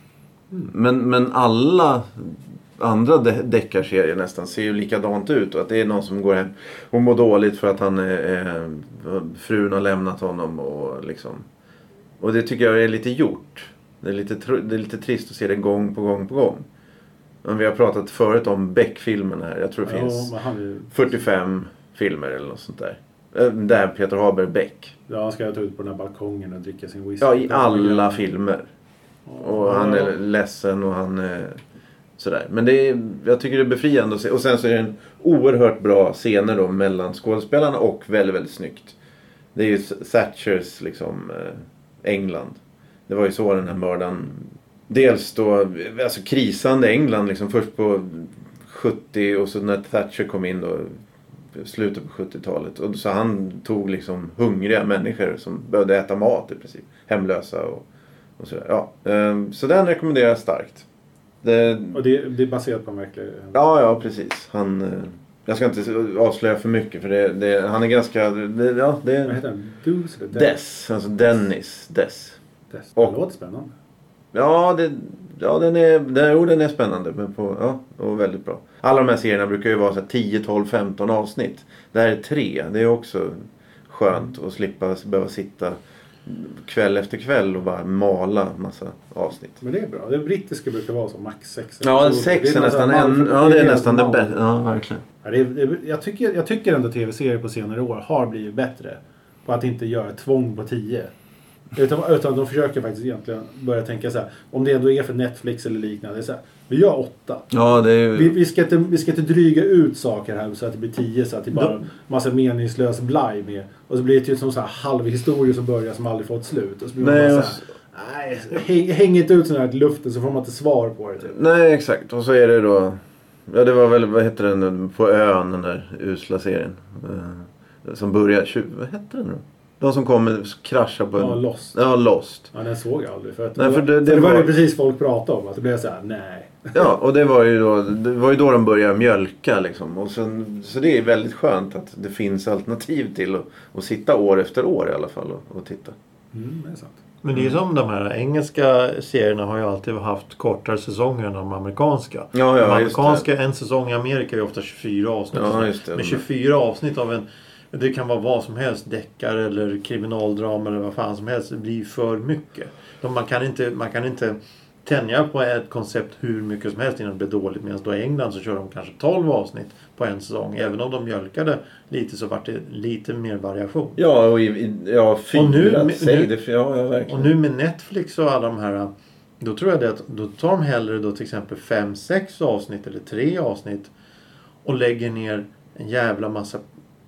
Men, men alla andra de- deckarserier nästan ser ju likadant ut. Och att det är någon som går hem och mår dåligt för att han är, eh, frun har lämnat honom och liksom. Och det tycker jag är lite gjort. Det är lite, tr- det är lite trist att se det gång på gång på gång. Men vi har pratat förut om Beck-filmen här. Jag tror det finns... men han är ju... 45 filmer eller något sånt där. Eh, Där Peter Haber Beck. Ja, han ska jag ta ut på den här balkongen och dricka sin whisky. Ja, i alla filmer. Ja. Och han är ledsen och han eh, sådär. Men det är, jag tycker det är befriande att se. Och sen så är det en oerhört bra scener då mellan skådespelarna och väldigt, väldigt snyggt. Det är ju S- Thatchers liksom eh, England. Det var ju så den här mördaren. Dels då, alltså krisande England liksom. Först på 70 och så när Thatcher kom in då. Slutet på 70-talet. Och så han tog liksom hungriga människor som behövde äta mat i princip. Hemlösa och och sådär. Ja. ehm, Så den rekommenderar jag starkt. Det, Och det, det är baserat på en verklig... ja, ja, precis. Han, eh, jag ska inte avslöja för mycket för det, det, han är ganska... Det, ja, det Vad är heter den? Deuce eller Dess. Alltså Dennis Dess. Dess. Och- Det låter spännande. Ja, det, ja den, är, den, jo, den är spännande men på, ja, och väldigt bra. Alla de här serierna brukar ju vara så här 10, 12, 15 avsnitt. Det här är tre. Det är också skönt att slippa behöva sitta kväll efter kväll och bara mala massa avsnitt. Men det är bra. Det brittiska brukar vara så, max sex. Ja, episoder. sex Det är någon sån nästan här en, mall- ja, det är en nästan det mall. bästa. Ja, verkligen. Ja, det är, det är, jag, tycker, jag tycker ändå tv-serier på senare år har blivit bättre på att inte göra tvång på tio. Utan, utan de försöker faktiskt egentligen börja tänka så här. Om det ändå är för Netflix eller liknande. Så här, vi gör åtta. Ja, det är ju... Vi, vi, ska inte, vi ska inte dryga ut saker här så att det blir tio så att det bara massa meningslös blaj med. Och så blir det typ som så här halvhistorier som börjar som aldrig fått slut. Och så blir man Nej, bara och så här, nej, häng, häng inte ut sådana här i luften så får man inte svar på det. Typ. Nej, exakt. Och så är det då... Ja, det var väl, vad hette den nu? på ön, den där usla serien? Eh, som börjar... tju- Vad hette den då? De som kommer kraschar på en... Ja, Lost. Ja, Lost. Ja, den såg jag aldrig. För, att Nej, för det- det, det var var- ju precis folk pratade om. Att det blev så här, nej. Ja, och det var ju då, det var ju då de började mjölka liksom. Och sen, så det är väldigt skönt att det finns alternativ till att, att sitta år efter år i alla fall och, och titta. Mm, det är sant. Men det är ju som de här engelska serierna har ju alltid haft kortare säsonger än de amerikanska. Ja, ja, de just amerikanska, en säsong i Amerika är ju ofta 24 avsnitt. Ja, just det. Men 24 avsnitt av en, det kan vara vad som helst, deckare eller kriminaldrama eller vad fan som helst. Det blir ju för mycket. De, man, kan inte, man kan inte tänja på ett koncept hur mycket som helst innan det blir dåligt. Medan då i England så kör de kanske 12 avsnitt på en säsong. Även om de mjölkade lite så vart det lite mer variation. Ja, och i, i, ja, fyra, Och nu- nu- säg det, för- ja, ja, verkligen. Och nu med Netflix och alla de här. Då tror jag det att då tar de hellre då till exempel 5-6 avsnitt eller 3 avsnitt. Och lägger ner en jävla massa.